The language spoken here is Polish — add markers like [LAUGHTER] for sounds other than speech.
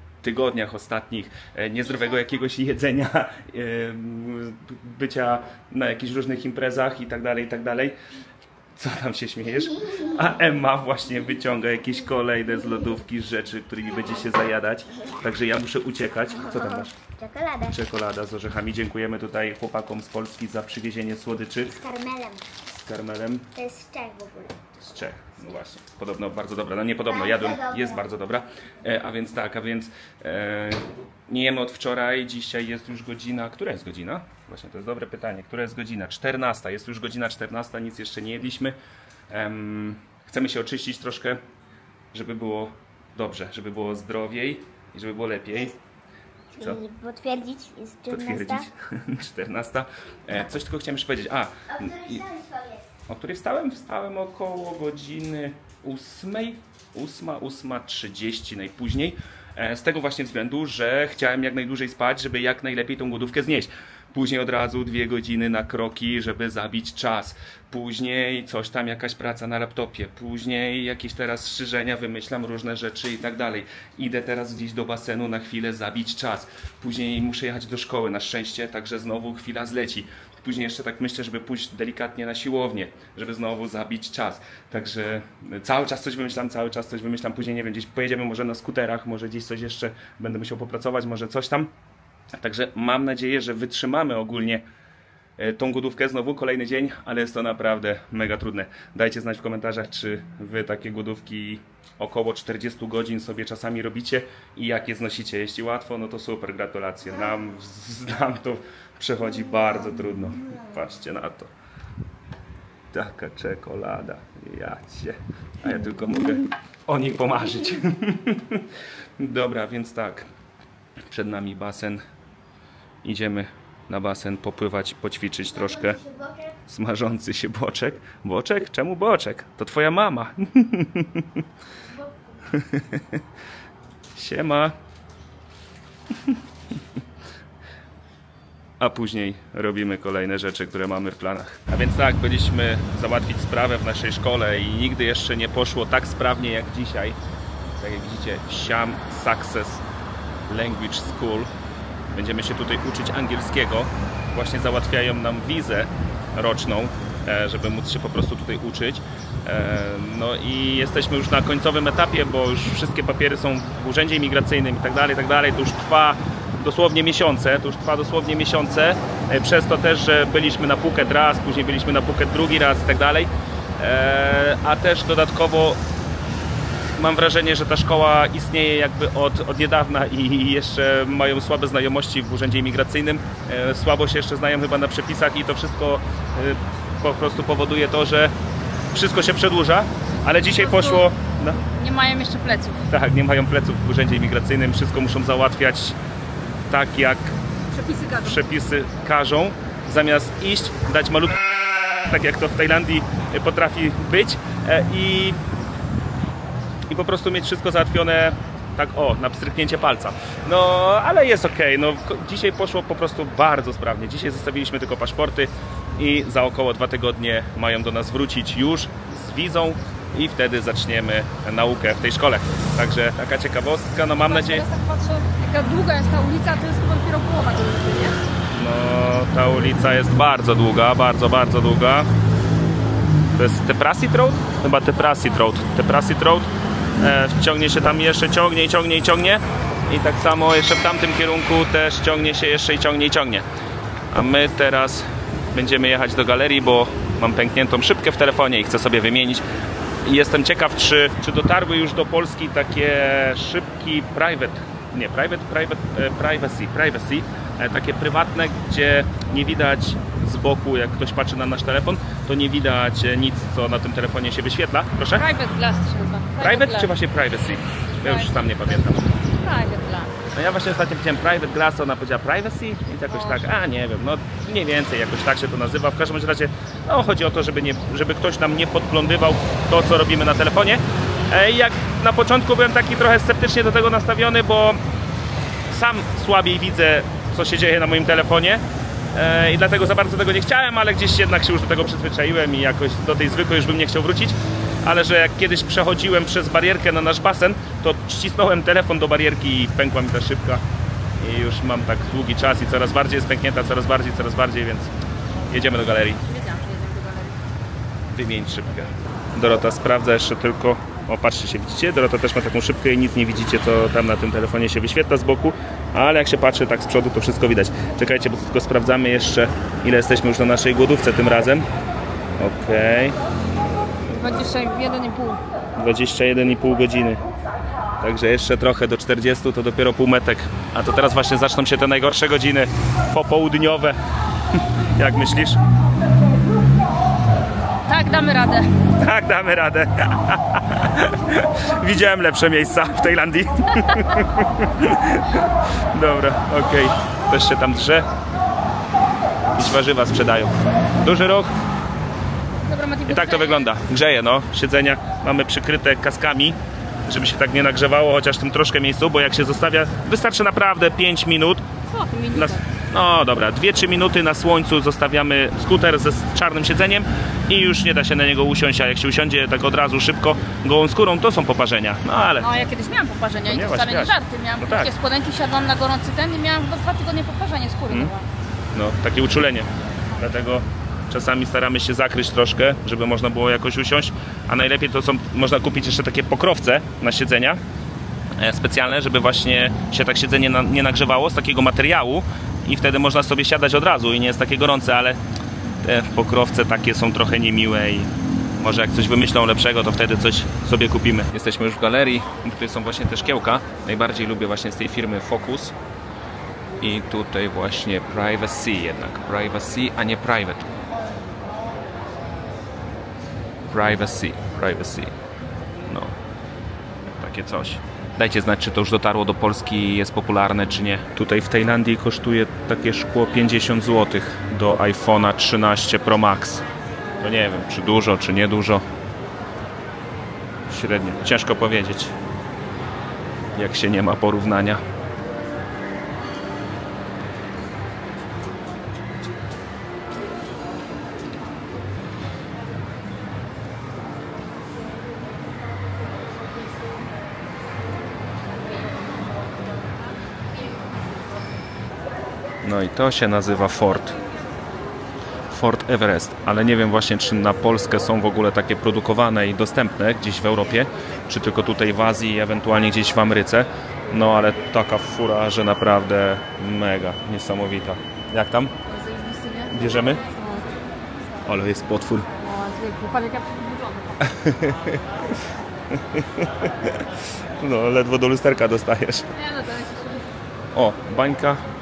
tygodniach ostatnich e, niezdrowego jakiegoś jedzenia, [LAUGHS] e, bycia na jakichś różnych imprezach i tak Co tam się śmiejesz? A Emma właśnie wyciąga jakieś kolejne z lodówki rzeczy, którymi będzie się zajadać. Także ja muszę uciekać. Co tam masz? Czekoladę. Czekolada z orzechami. Dziękujemy tutaj chłopakom z Polski za przywiezienie słodyczy Z karmelem. z karmelem To jest z Czech w ogóle. z Czech. No właśnie, podobno bardzo dobra. No nie podobno, Bardzo jadłem, jest bardzo dobra. E, a więc tak, a więc e, nie jemy od wczoraj, dzisiaj jest już godzina, która jest godzina? Właśnie, to jest dobre pytanie. Która jest godzina? 14. Jest już godzina 14, nic jeszcze nie jedliśmy. Em, chcemy się oczyścić troszkę, żeby było dobrze, żeby było zdrowiej i żeby było lepiej. Co? Potwierdzić jest 14. Potwierdzić. [LAUGHS] 14. E, coś tylko chciałem jeszcze powiedzieć. A, i- o której wstałem? Wstałem około godziny 8, 8, 8.30 najpóźniej. E, Z tego właśnie względu, że chciałem jak najdłużej spać, żeby jak najlepiej tą głodówkę znieść. Później od razu dwie godziny na kroki, żeby zabić czas. Później coś tam, jakaś praca na laptopie. Później jakieś teraz strzyżenia, wymyślam różne rzeczy i tak dalej. Idę teraz gdzieś do basenu na chwilę zabić czas. Później muszę jechać do szkoły na szczęście, także znowu chwila zleci. Później jeszcze tak myślę, żeby pójść delikatnie na siłownię, żeby znowu zabić czas. Także cały czas coś wymyślam, cały czas coś wymyślam. Później nie wiem, gdzieś pojedziemy może na skuterach, może gdzieś coś jeszcze będę musiał popracować, może coś tam. Także mam nadzieję, że wytrzymamy ogólnie e, tą głodówkę znowu kolejny dzień, ale jest to naprawdę mega trudne. Dajcie znać w komentarzach, czy wy takie głodówki około 40 godzin sobie czasami robicie i jak je znosicie. Jeśli łatwo, no to super, gratulacje. Nam, nam to przechodzi bardzo trudno. Patrzcie na to. Taka czekolada. Ja cię. A ja tylko mogę o niej pomarzyć. [LAUGHS] Dobra, więc tak. Przed nami basen. Idziemy na basen popływać, poćwiczyć troszkę. Smażący się boczek. Boczek? Czemu boczek? To twoja mama. [LAUGHS] Siema. A później robimy kolejne rzeczy, które mamy w planach. A więc tak, byliśmy załatwić sprawę w naszej szkole i nigdy jeszcze nie poszło tak sprawnie jak dzisiaj. Tak jak widzicie, Siam Success Language School. Będziemy się tutaj uczyć angielskiego. Właśnie załatwiają nam wizę roczną, e, żeby móc się po prostu tutaj uczyć. E, No i jesteśmy już na końcowym etapie, bo już wszystkie papiery są w urzędzie imigracyjnym i tak dalej, tak dalej. To już trwa dosłownie miesiące, to już trwa dosłownie miesiące. E, Przez to też, że byliśmy na Phuket raz, później byliśmy na Phuket drugi raz i tak dalej. A też dodatkowo mam wrażenie, że ta szkoła istnieje jakby od, od niedawna i jeszcze mają słabe znajomości w urzędzie imigracyjnym. E, Słabo się jeszcze znają chyba na przepisach i to wszystko e, po prostu powoduje to, że wszystko się przedłuża, ale dzisiaj Po poszło. No, Nie mają jeszcze pleców. tak, nie mają pleców w urzędzie imigracyjnym, wszystko muszą załatwiać tak jak Przepisy każą. przepisy każą, zamiast iść, dać malutki tak jak to w Tajlandii potrafi być e, i, i po prostu mieć wszystko załatwione tak o, na pstryknięcie palca. No, ale jest ok. No, dzisiaj poszło po prostu bardzo sprawnie. Dzisiaj zostawiliśmy tylko paszporty i za około dwa tygodnie mają do nas wrócić już z wizą i wtedy zaczniemy naukę w tej szkole. Także taka ciekawostka, no mam nadzieję... Teraz tak patrzę, jaka długa jest ta ulica, to jest chyba dopiero połowa nie? No, ta ulica jest bardzo długa, bardzo, bardzo długa. To jest Teprasit Road? Chyba Teprasit Road. Teprasit Road. E, ciągnie się tam jeszcze, ciągnie i ciągnie i ciągnie. I tak samo jeszcze w tamtym kierunku też ciągnie się jeszcze i ciągnie i ciągnie. A my teraz będziemy jechać do galerii, bo mam pękniętą szybkę w telefonie i chcę sobie wymienić. I jestem ciekaw, czy, czy dotarły już do Polski takie szybki private, nie private, private, e, privacy, privacy, e, takie prywatne, gdzie nie widać z boku, jak ktoś patrzy na nasz telefon, to nie widać nic, co na tym telefonie się wyświetla. Proszę? Private glass się. Private glass. czy właśnie privacy? Ja już sam nie pamiętam. Private glass. No ja właśnie ostatnio widziałem private glass, ona powiedziała privacy i to jakoś tak, a nie wiem, no mniej więcej jakoś tak się to nazywa. W każdym razie no, chodzi o to, żeby, nie, żeby ktoś nam nie podglądywał to, co robimy na telefonie. E, Jak na początku byłem taki trochę sceptycznie do tego nastawiony, bo sam słabiej widzę, co się dzieje na moim telefonie. e, i dlatego za bardzo tego nie chciałem, ale gdzieś jednak się już do tego przyzwyczaiłem i jakoś do tej zwykłej już bym nie chciał wrócić. Ale że jak kiedyś przechodziłem przez barierkę na nasz basen, to ścisnąłem telefon do barierki i pękła mi ta szybka. I już mam tak długi czas i coraz bardziej jest pęknięta, coraz bardziej, coraz bardziej, więc jedziemy do galerii. Wymień szybkę. Dorota sprawdza jeszcze tylko. O, patrzcie się, widzicie? Dorota też ma taką szybkę i nic nie widzicie, co tam na tym telefonie się wyświetla z boku, ale jak się patrzy tak z przodu, to wszystko widać. Czekajcie, bo tylko sprawdzamy jeszcze, ile jesteśmy już na naszej głodówce tym razem. Okej, 21,5. 21,5 godziny. Także jeszcze trochę do 40 to dopiero półmetek. A to teraz właśnie zaczną się te najgorsze godziny popołudniowe. [LAUGHS] Jak myślisz? Tak, damy radę. Tak, damy radę. [LAUGHS] Widziałem lepsze miejsca w Tajlandii. [LAUGHS] Dobra, okej. Ktoś się tam drze. Jakieś warzywa sprzedają. Duży ruch. I tak to wygląda. Grzeje, no. Siedzenia mamy przykryte kaskami, żeby się tak nie nagrzewało, chociaż tym troszkę miejscu, bo jak się zostawia, wystarczy naprawdę 5 minut. Co, Na, no dobra, 2-3 minuty na słońcu zostawiamy skuter ze czarnym siedzeniem i już nie da się na niego usiąść, a jak się usiądzie tak od razu szybko gołą skórą, to są poparzenia. No ale No, ja kiedyś miałam poparzenia i No to miałaś, wcale nie żarty. Miałam No tak. spodenki, siadłam na gorący ten i miałam chyba dwa tygodnie poparzenia skóry. Mm. chyba. no, takie uczulenie. Dlatego czasami staramy się zakryć troszkę, żeby można było jakoś usiąść, a najlepiej to są, można kupić jeszcze takie pokrowce na siedzenia e, specjalne, żeby właśnie się tak siedzenie nie nagrzewało z takiego materiału i wtedy można sobie siadać od razu i nie jest takie gorące, ale te pokrowce takie są trochę niemiłe i może jak coś wymyślą lepszego, to wtedy coś sobie kupimy. Jesteśmy już w galerii, tutaj są właśnie te szkiełka. Najbardziej lubię właśnie z tej firmy Focus. I tutaj właśnie privacy jednak. Privacy, a nie private. Privacy, privacy. No. Takie coś. Dajcie znać, czy to już dotarło do Polski i jest popularne, czy nie. Tutaj w Tajlandii kosztuje takie szkło 50 zł do iPhone'a 13 Pro Max. To nie wiem, czy dużo, czy niedużo. Średnio. Ciężko powiedzieć. Jak się nie ma porównania. No i to się nazywa Ford. Ford Everest, ale nie wiem właśnie, czy na Polskę są w ogóle takie produkowane i dostępne gdzieś w Europie, czy tylko tutaj w Azji i ewentualnie gdzieś w Ameryce. No ale taka fura, że naprawdę mega, niesamowita. Jak tam? Bierzemy? Ale jest potwór. [LAUGHS] No, ledwo do lusterka dostajesz. No, O, bańka,